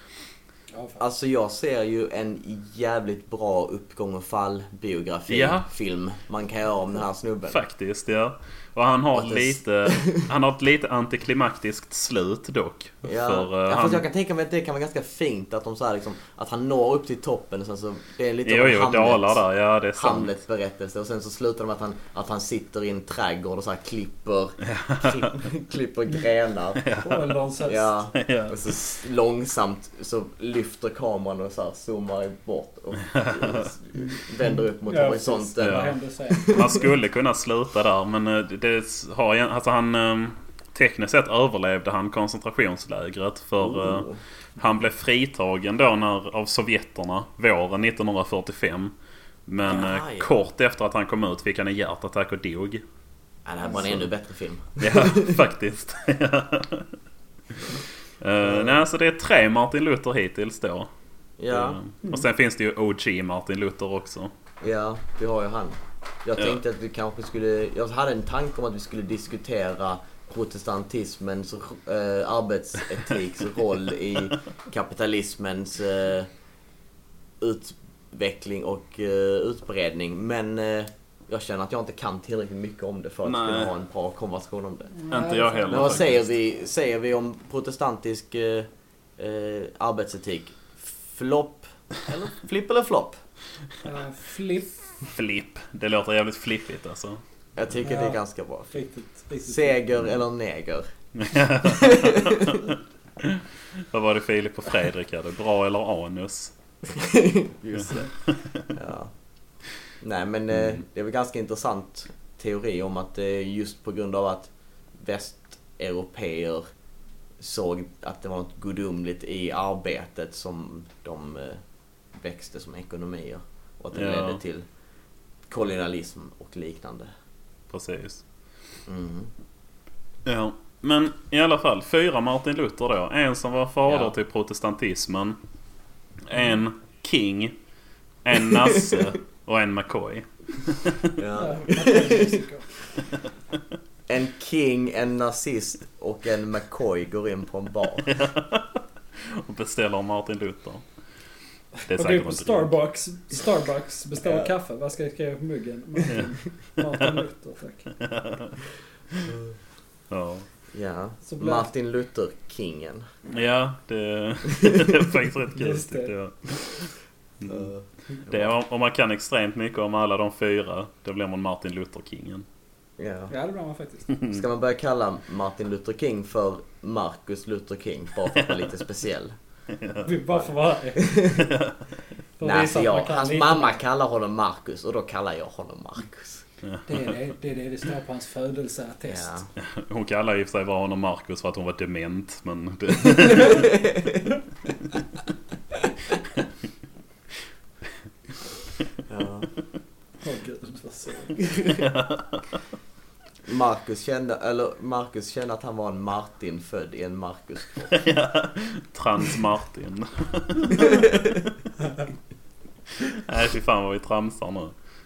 ja, fan. Alltså jag ser ju en jävligt bra uppgång och fall biografi Ja. film man kan göra om den här snubben. Faktiskt, ja. Och han har, Att det- lite, han har ett lite antiklimaktiskt slut dock. Ja, För, eh, ja, han, fast jag kan tänka mig att det kan vara ganska fint att de så här liksom, att han når upp till toppen och sen så, det är lite jo, av jo, dalar där. Ja, det är sant. Hamlets berättelse och sen så slutar de med att han, att han sitter i en trädgård och så här klipper, klipp, klipper grenar. Ålderns häst. Ja. Ja. Och så s- långsamt så lyfter kameran och så här zoomar bort och vänder upp mot Ja, horisonten. Vad Ja. hände sen? Han skulle kunna sluta där men eh, det- det har jag, alltså han eh, Tekniskt sett överlevde han koncentrationslägret för eh, Oh. han blev fritagen då när, av sovjeterna våren 1945. Men eh, Aj. kort efter att han kom ut fick han en hjärtattack och dog. Ja, det här var en ännu bättre film. Ja, faktiskt. uh, nej, alltså det är tre Martin Luther hittills då. Ja, Mm. Eh, och sen finns det ju OG Martin Luther också. ja, vi har ju han. Jag Ja. tänkte att vi kanske skulle, jag hade en tanke om att vi skulle diskutera protestantismens eh, arbetsetiks roll i kapitalismens eh, utveckling och eh, utbredning. Men eh, jag känner att jag inte kan tillräckligt mycket om det för att Nej. kunna ha en bra konversation om det. Inte jag heller. Men vad faktiskt. säger vi, säger vi om protestantisk eh, eh, arbetsetik? Flopp? Eller flipp eller flopp? Eh, Flipp. Flipp. Det låter jävligt flippigt alltså. Jag tycker det Ja. är ganska bra. Riktigt, riktigt. Seger eller neger? Vad var det Filip och Fredrik hade? Bra eller anus? Just det. Ja. Nej men eh, det är väl ganska intressant teori om att eh, just på grund av att västeuropeer såg att det var något gudomligt i arbetet som de eh, växte som ekonomier. Och att det Ja. ledde till kolonialism och liknande. Precis. Mm. Ja. Men i alla fall, fyra Martin Luther då. En som var fader Ja. till protestantismen. Mm. En King. En Nasse. och en McCoy. Ja. Ja, fantastiska. En king, en nazist och en McCoy går in på en bar. Och beställer Martin Luther. Det är Och du säkert på en drink. Starbucks, Starbucks beställer Ja. kaffe. Vad ska jag skriva på muggen? Martin, Martin Luther, tack. Mm. Ja. Ja. Så blev- Martin Luther, kingen. ja, det det är faktiskt rätt kul Just det. tyckte jag. Uh. Mm. Det är, om man kan extremt mycket om alla de fyra, då blir man Martin Luther-kingen. Ja. Ja, det blir man faktiskt. Mm. Ska man börja kalla Martin Luther King för Marcus Luther King bara för att vara lite speciell? Vi bara för att vara här. För att Nej, visa för att jag, man kan hans lite. mamma kallar honom Marcus och då kallar jag honom Marcus. Det är det det, är det, det står på hans födelseattest. Ja. Hon kallar i och för sig bara honom Marcus för att hon var dement, men... Det... Ja. Åh gud, vad så. Marcus kände, eller Marcus kände att han var en Martin född i en Marcus. Trans-Martin. Nej, fy fan vad vi tramsar nu.